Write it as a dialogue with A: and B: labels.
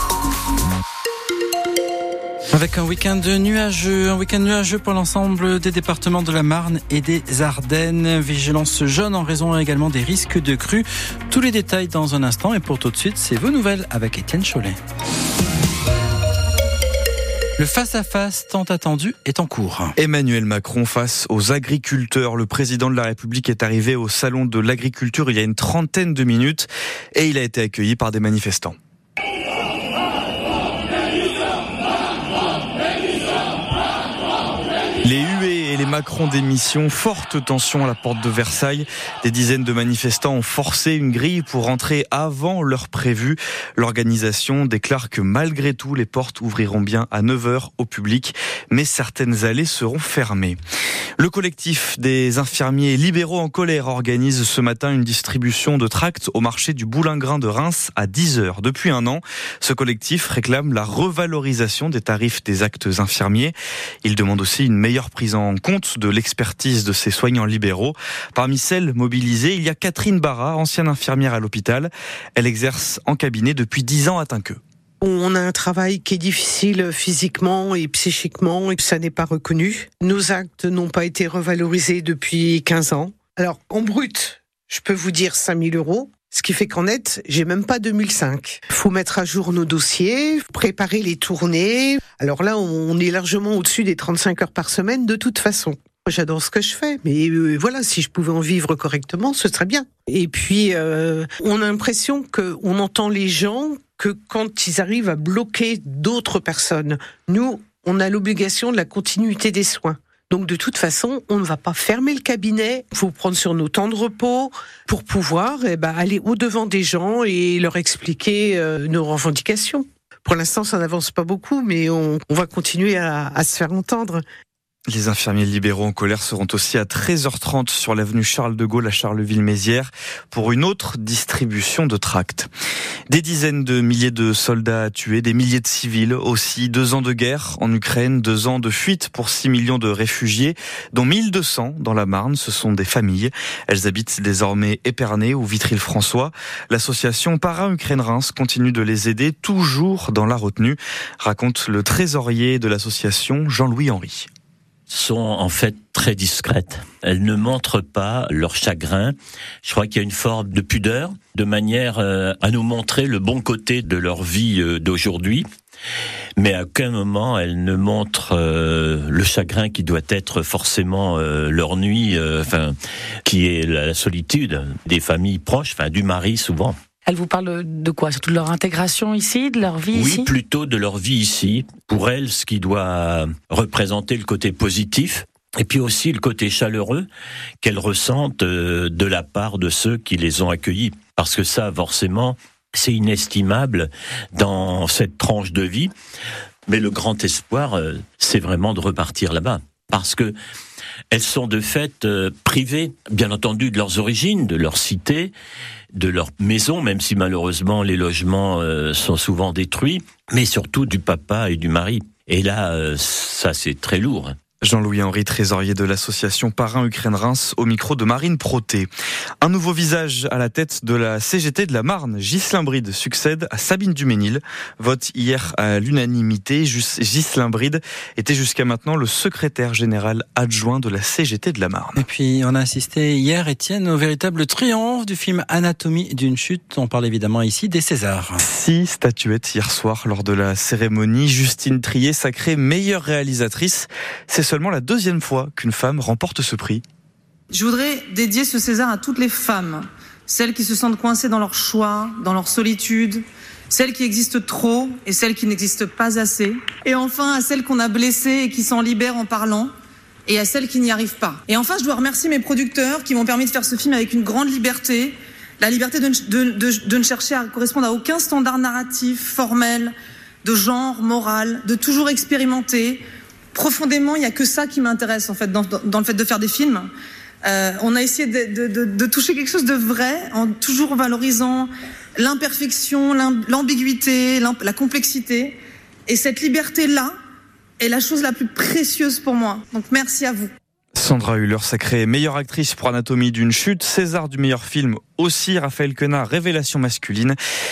A: Avec un week-end nuageux, un week-end nuageux pour l'ensemble des départements de la Marne et des Ardennes. Vigilance jaune en raison également des risques de crue. Tous les détails dans un instant et pour tout de suite, c'est vos nouvelles avec Étienne Cholet. Le face-à-face tant attendu est en cours.
B: Emmanuel Macron face aux agriculteurs. Le président de la République est arrivé au salon de l'agriculture il y a une trentaine de minutes et il a été accueilli par des manifestants. Les huées Macron d'émission, forte tension à la porte de Versailles. Des dizaines de manifestants ont forcé une grille pour rentrer avant l'heure prévue. L'organisation déclare que malgré tout, les portes ouvriront bien à 9h au public, mais certaines allées seront fermées. Le collectif des infirmiers libéraux en colère organise ce matin une distribution de tracts au marché du Boulingrin de Reims à 10h. Depuis un an, ce collectif réclame la revalorisation des tarifs des actes infirmiers. Il demande aussi une meilleure prise en compte de l'expertise de ces soignants libéraux. Parmi celles mobilisées, il y a Catherine Barra, ancienne infirmière à l'hôpital. Elle exerce en cabinet depuis 10 ans à Tinqueux.
C: On a un travail qui est difficile physiquement et psychiquement et ça n'est pas reconnu. Nos actes n'ont pas été revalorisés depuis 15 ans. Alors, en brut, je peux vous dire 5000 euros. Ce qui fait qu'en net, j'ai même pas 2005. Faut mettre à jour nos dossiers, préparer les tournées. Alors là, on est largement au-dessus des 35 heures par semaine de toute façon. J'adore ce que je fais, mais euh, voilà, si je pouvais en vivre correctement, ce serait bien. Et puis, euh, on a l'impression qu'on entend les gens que quand ils arrivent à bloquer d'autres personnes. Nous, on a l'obligation de la continuité des soins. Donc de toute façon, on ne va pas fermer le cabinet. Faut prendre sur nos temps de repos pour pouvoir eh ben, aller au-devant des gens et leur expliquer euh, nos revendications. Pour l'instant, ça n'avance pas beaucoup, mais on, va continuer à se faire entendre.
B: Les infirmiers libéraux en colère seront aussi à 13h30 sur l'avenue Charles de Gaulle à Charleville-Mézières pour une autre distribution de tracts. Des dizaines de milliers de soldats tués, des milliers de civils aussi, deux ans de guerre en Ukraine, deux ans de fuite pour 6 millions de réfugiés, dont 1200 dans la Marne, ce sont des familles. Elles habitent désormais Épernay ou Vitry-le-François. L'association Para-Ukraine-Reims continue de les aider toujours dans la retenue, raconte le trésorier de l'association Jean-Louis Henry
D: sont en fait très discrètes. Elles ne montrent pas leur chagrin. Je crois qu'il y a une forme de pudeur, de manière euh, à nous montrer le bon côté de leur vie euh, d'aujourd'hui. Mais à aucun moment elles ne montrent euh, le chagrin qui doit être forcément leur nuit, enfin, qui est la solitude des familles proches, enfin du mari souvent.
E: Elle vous parle de quoi? Surtout de leur intégration ici, de leur vie ici?
D: Oui, plutôt de leur vie ici. Pour elles, ce qui doit représenter le côté positif, et puis aussi le côté chaleureux qu'elles ressentent euh, de la part de ceux qui les ont accueillis. Parce que ça, forcément, c'est inestimable dans cette tranche de vie. Mais le grand espoir, euh, c'est vraiment de repartir là-bas. Parce que elles sont de fait euh, privées, bien entendu, de leurs origines, de leur cité, de leur maison, même si malheureusement les logements euh, sont souvent détruits, mais surtout du papa et du mari. Et là, euh, ça c'est très lourd.
B: Jean-Louis-Henri, trésorier de l'association Parrain Ukraine-Reims, au micro de Marine Proté. Un nouveau visage à la tête de la CGT de la Marne. Ghislain Bride succède à Sabine Duménil. Vote hier à l'unanimité. Ghislain Bride était jusqu'à maintenant le secrétaire général adjoint de la CGT de la Marne.
A: Et puis, on a assisté hier, Étienne, au véritable triomphe du film Anatomie d'une chute. On parle évidemment ici des Césars.
B: Six statuettes hier soir lors de la cérémonie. Justine Trier, sacrée meilleure réalisatrice. C'est seulement la deuxième fois qu'une femme remporte ce prix.
F: Je voudrais dédier ce César à toutes les femmes, celles qui se sentent coincées dans leur choix, dans leur solitude, celles qui existent trop et celles qui n'existent pas assez, et enfin à celles qu'on a blessées et qui s'en libèrent en parlant, et à celles qui n'y arrivent pas. Et enfin, je dois remercier mes producteurs qui m'ont permis de faire ce film avec une grande liberté, la liberté de, ne chercher à correspondre à aucun standard narratif, formel, de genre, moral, de toujours expérimenter, profondément, il n'y a que ça qui m'intéresse en fait dans, dans, le fait de faire des films. Euh, on a essayé de, de, de, toucher quelque chose de vrai en toujours valorisant l'imperfection, l'ambiguïté, la complexité. Et cette liberté-là est la chose la plus précieuse pour moi. Donc merci à vous.
B: Sandra Hüller, sacrée meilleure actrice pour Anatomie d'une chute, César du meilleur film aussi, Raphaël Quenard, Révélation masculine.